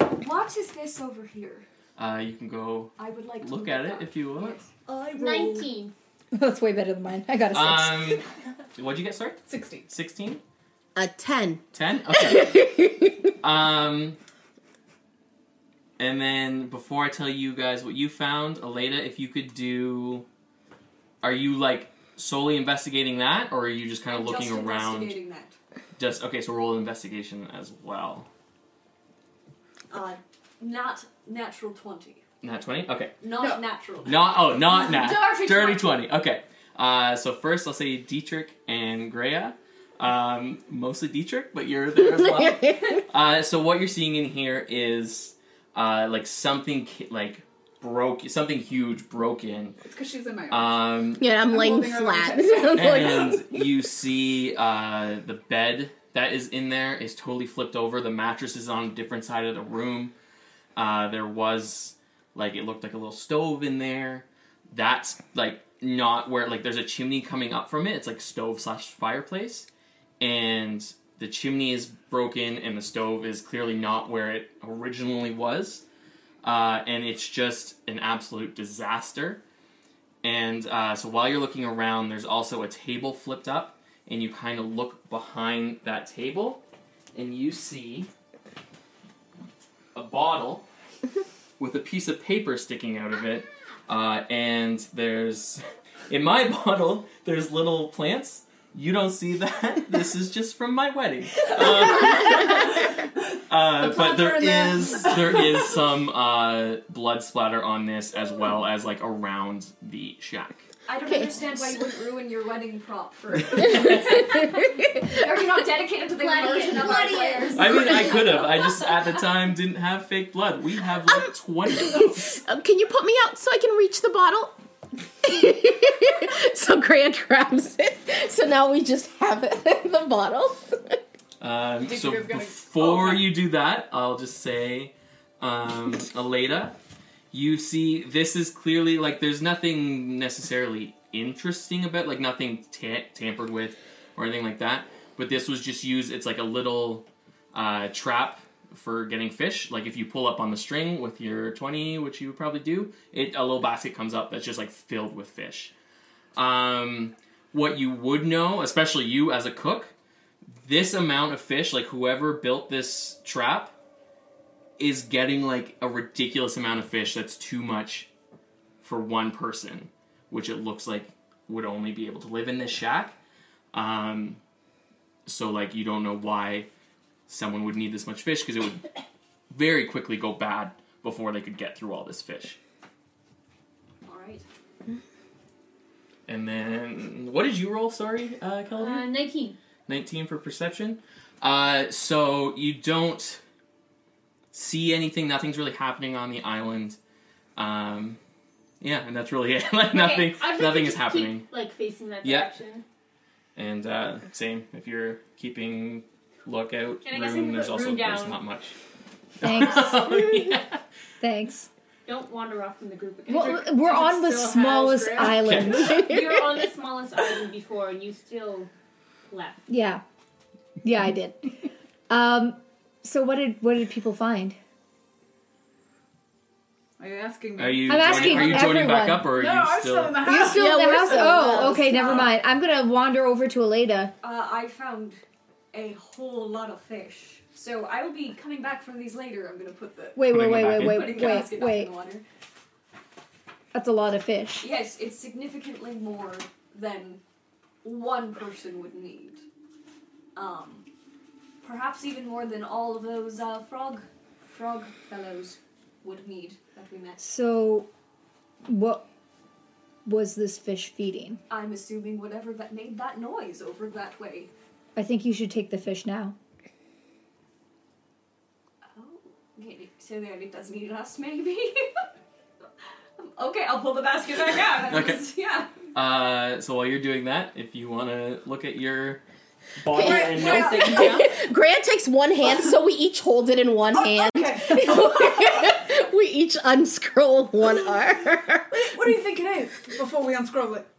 What is this over here? uh, you can go I would like to look at it up. if you want. Yes. I Nineteen. That's way better than mine. I got a six. Um, what'd you get, sorry? 16. 16? A ten. 10? Okay. um, and then before I tell you guys what you found, Elena, if you could do. Are you like solely investigating that or are you just kind of looking Just around? investigating that. Just okay, so roll investigation as well. Uh, not natural 20. Not 20? Okay. Not No. natural. Not oh, not nat. Dirty Dirty 20. Okay. Uh, so first I'll say Dietrich and Greya. Um, mostly Dietrich, but you're there as well. Uh, so what you're seeing in here is uh, like something ki- like broke something huge broke in. It's because she's in my arms. Um, yeah, I'm, I'm laying holding her flat. like this. I'm like- and you see uh, the bed that is in there is totally flipped over. The mattress is on a different side of the room. Uh, there was like it looked like a little stove in there. That's like not where like there's a chimney coming up from it. It's like stove slash fireplace, and the chimney is broken and the stove is clearly not where it originally was. Uh, and it's just an absolute disaster. And uh, so while you're looking around, there's also a table flipped up, and you kind of look behind that table, and you see a bottle with a piece of paper sticking out of it. Uh, and there's, in my bottle, there's little plants. You don't see that. This is just from my wedding. Uh, uh, but there is there is some uh, blood splatter on this as well as like around the shack. I don't Okay. understand why you would ruin your wedding prop for. Are Are you not dedicated to the Bloody immersion of our bloody players? I mean, I could have. I just at the time didn't have fake blood. We have like twenty. of those. Um, can you put me out so I can reach the bottle? so Grant grabs it. So now we just have it, the bottle. Um, Did so you guys gonna- before Oh, okay. you do that, I'll just say, um, Aleda, you see this is clearly like there's nothing necessarily interesting about like nothing ta- tampered with or anything like that. But this was just used. It's like a little uh, trap for getting fish. Like if you pull up on the string with your twenty, which you would probably do, it a little basket comes up that's just like filled with fish. Um, what you would know, especially you as a cook, this amount of fish, like whoever built this trap, is getting like a ridiculous amount of fish that's too much for one person, which it looks like would only be able to live in this shack. Um, so like you don't know why someone would need this much fish because it would very quickly go bad before they could get through all this fish. All right. And then what did you roll? Sorry, uh, Kelvin. Uh, Nineteen. 19 for perception. Uh, so you don't see anything. Nothing's really happening on the island. Um, yeah, and that's really it. like nothing, Okay, I'd like to nothing is just keep, happening. like facing that Yeah. direction. And uh, same if you're keeping lookout And I guess I room. can There's put also room there's down. not much. Oh, Thanks. Yeah. Thanks. Don't wander off from the group again. Well, we're on the still has smallest grip. island. you were on the smallest island before, and you still left. yeah. Yeah, I did. Um, so what did what did people find? Are you asking me? Uh, Are you I'm joining, asking are you joining back everyone. up or are no, you I'm still? still in the You house. still yeah, in the we're house? still in the Oh, house. okay, never mind. I'm gonna wander over to Aleda. Uh, I found a whole lot of fish. So I will be coming back for these later. I'm gonna put the Wait, wait, Putting wait, it wait, back wait, putting the wait, basket back in wait. the water. That's a lot of fish. Yes, it's significantly more than one person would need. Um, perhaps even more than all of those uh, frog frog fellows would need that we met. So, what was this fish feeding? I'm assuming whatever that made that noise over that way. I think you should take the fish now. Oh, okay, so then it doesn't eat us, maybe. okay, I'll pull the basket back out. I'm Okay. just- yeah. Uh, so while you're doing that, if you want to look at your body Okay. and Well, note that you found, Grant takes one hand, so we each hold it in one hand. we each unscroll one arm. What do you think it is? Before we unscroll it.